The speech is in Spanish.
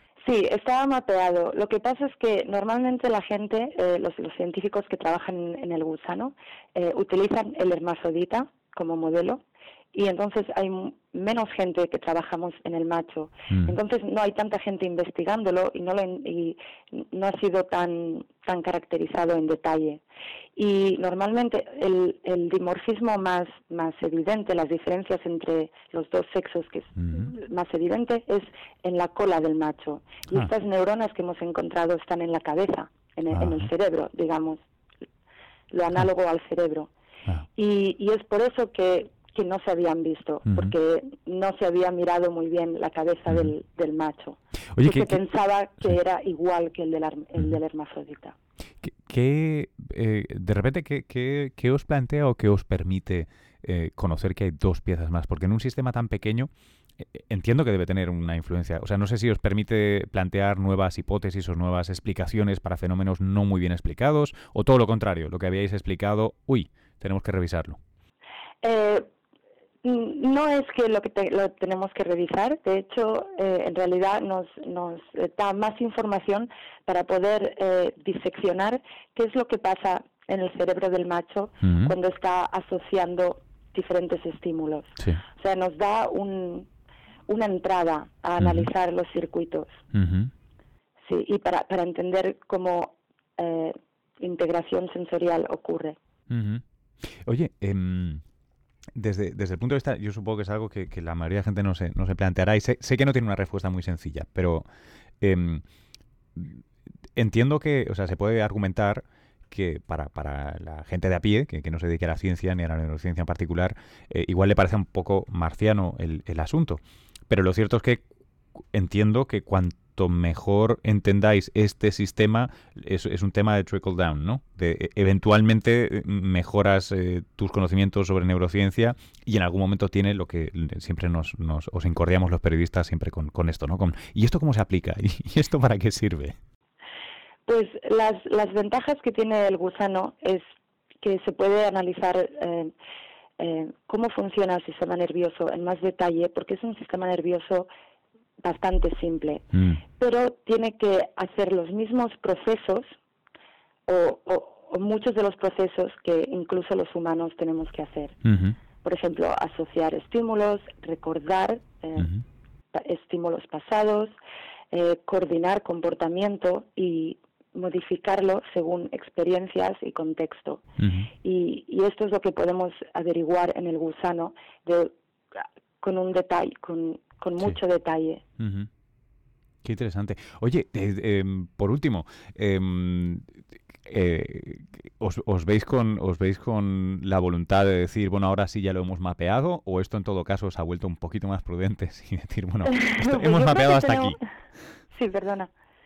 Sí, estaba mapeado. Lo que pasa es que normalmente la gente, eh, los, científicos que trabajan en, el gusano, eh, utilizan el hermafrodita como modelo y entonces hay menos gente que trabajamos en el macho. Mm. Entonces no hay tanta gente investigándolo y no, lo, y no ha sido tan, tan caracterizado en detalle. Y normalmente el, el dimorfismo más, más evidente, las diferencias entre los dos sexos que es mm. más evidente, es en la cola del macho. Y ah. estas neuronas que hemos encontrado están en la cabeza, en el, en el cerebro, digamos, lo análogo al cerebro. Ah. Y, y es por eso que que no se habían visto, porque no se había mirado muy bien la cabeza del, del, macho. Oye, que, se pensaba que era igual que el del, el del hermafrodita. ¿Qué, eh, de repente, ¿qué, qué, os plantea o qué os permite eh, conocer que hay dos piezas más? Porque en un sistema tan pequeño entiendo que debe tener una influencia. O sea, no sé si os permite plantear nuevas hipótesis o nuevas explicaciones para fenómenos no muy bien explicados, o todo lo contrario, lo que habíais explicado, uy, tenemos que revisarlo. Eh, no es que lo que lo tenemos que revisar, de hecho, eh, en realidad nos, nos da más información para poder eh, diseccionar qué es lo que pasa en el cerebro del macho cuando está asociando diferentes estímulos. O sea, nos da un, una entrada a analizar los circuitos. Sí, y para, para entender cómo eh, integración sensorial ocurre. Oye, em, desde, desde el punto de vista, yo supongo que es algo que, la mayoría de gente no se, no se planteará y sé, sé, que no tiene una respuesta muy sencilla, pero em, entiendo que, o sea, se puede argumentar que para, para la gente de a pie, que, no se dedique a la ciencia ni a la neurociencia en particular, eh, igual le parece un poco marciano el, el asunto. Pero lo cierto es que entiendo que cuanto mejor entendáis este sistema, es, un tema de trickle down, ¿no? E, eventualmente eh, mejoras eh, tus conocimientos sobre neurociencia y en algún momento tiene lo que siempre nos, nos os encordiamos los periodistas siempre con, esto, ¿no? Con, ¿Y esto cómo se aplica? ¿Y esto para qué sirve? Pues las, las ventajas que tiene el gusano es que se puede analizar eh, cómo funciona el sistema nervioso en más detalle, porque es un sistema nervioso bastante simple, mm. pero tiene que hacer los mismos procesos o, muchos de los procesos que incluso los humanos tenemos que hacer. Por ejemplo, asociar estímulos, recordar eh, estímulos pasados, coordinar comportamiento y modificarlo según experiencias y contexto. y, esto es lo que podemos averiguar en el gusano de, con un detalle, con, con mucho detalle. Qué interesante. Oye, em, por último, em, eh, os, os, veis con os veis con la voluntad de decir bueno ahora sí ya lo hemos mapeado o esto en todo caso os ha vuelto un poquito más prudentes y decir bueno pues hemos mapeado hasta aquí sí perdona